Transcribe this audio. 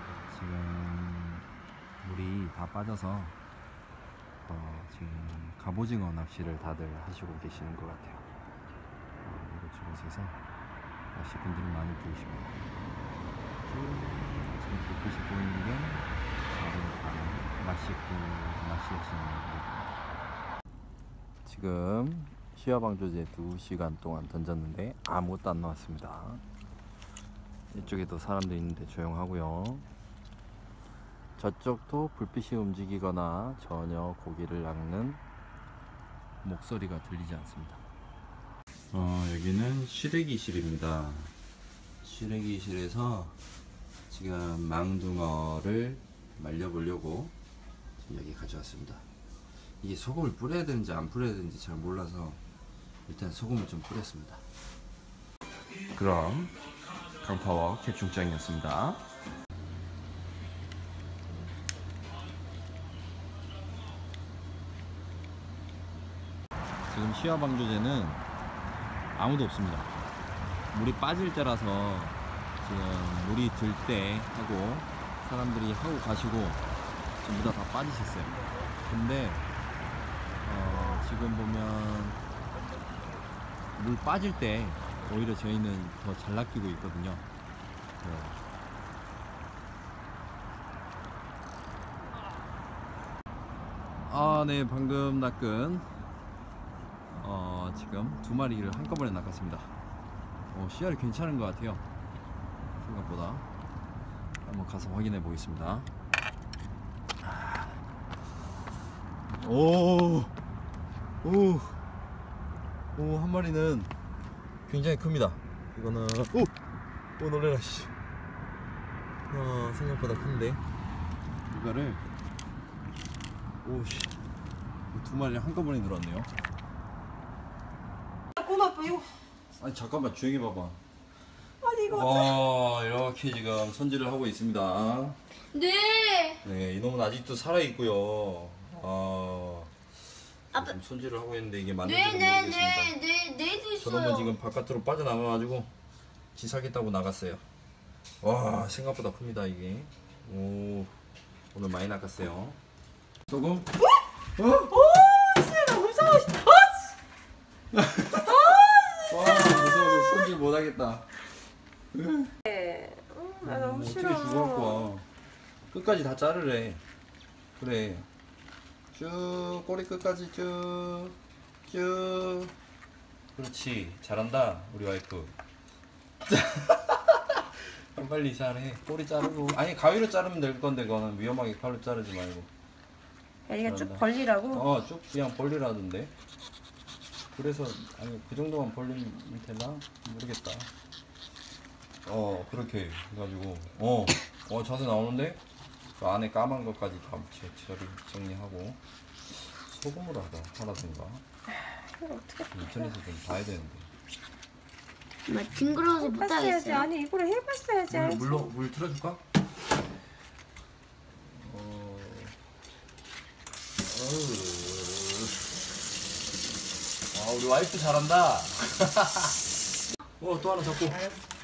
지금 물이 다 빠져서 어, 지금 갑오징어 낚시를 다들 하시고 계시는 것 같아요. 어, 이곳저곳에서 낚시꾼들이 많이 보이십니다. 쭉 지금 불빛이 보이는 게다 낚시꾼 낚시하시는 분들입니다. 지금 시화 방조제 2시간 동안 던졌는데 아무것도 안 나왔습니다. 이쪽에도 사람들 있는데 조용하고요. 저쪽도 불빛이 움직이거나 전혀 고기를 낚는 목소리가 들리지 않습니다. 어, 여기는 시래기실입니다. 시래기실에서 지금 망둥어를 말려보려고 여기 가져왔습니다. 이게 소금을 뿌려야 되는지 안 뿌려야 되는지 잘 몰라서 일단 소금을 좀 뿌렸습니다. 그럼 강파워 캡중장이었습니다. 지금 시야 방조제는 아무도 없습니다. 물이 빠질 때라서 지금 물이 들 때 하고 사람들이 하고 가시고 전부 다 다 빠지셨어요. 근데 어, 지금 보면 물 빠질 때 오히려 저희는 더 잘 낚이고 있거든요. 네. 아, 네, 방금 낚은 어, 지금 두 마리를 한꺼번에 낚았습니다. 어, 씨알이 괜찮은 것 같아요. 생각보다. 한번 가서 확인해 보겠습니다. 오, 오, 오, 한 마리는 굉장히 큽니다. 이거는 오, 오 놀래라 씨. 어, 생각보다 큰데 이거를 오씨 두 마리 한꺼번에 들었네요. 꼬마 아빠 이거 아니 잠깐만 조용히 봐봐. 아니 이거 와 이렇게 지금 손질을 하고 있습니다. 네. 네 이놈은 아직도 살아 있고요. 아 아빠- 지금 손질을 하고 있는데 이게 맞는지 네, 모르겠습니다. 네, 네, 네, 저놈은 지금 바깥으로 빠져나가가지고 지사겠다고 나갔어요. 와 생각보다 큽니다 이게. 오 오늘 많이 낚았어요. 소금? 어? 나 무서워 와 무서워서 손질 못하겠다. 네. 음, 나 너무 어떻게 싫어 죽어갖고 와. 끝까지 다 자르래. 그래. 쭉 꼬리 끝까지 쭉. 쭉. 그렇지. 잘한다 우리 와이프. 빨리 잘해. 꼬리 자르고. 아니 가위로 자르면 될 건데 그거는 위험하게 칼로 자르지 말고. 애가 쭉. 벌리라고 어, 쭉 그냥 벌리라던데. 그래서 아니 그 정도만 벌리면 되나 모르겠다. 어 그렇게 해가지고 어, 어 자세 나오는데 그 안에 까만 것까지 다 저- 처리 정리하고 소금으로 하다 하라든가 어떻게 인터넷에 좀 봐야 되는데. 정말 징그러워서 해봤어야지 못하겠어요. 아니 이거를 해봤어야지 물, 알지. 물로 물 틀어줄까? 어. 어우. 아 우리 와이프 잘한다. 어또 하나 잡고.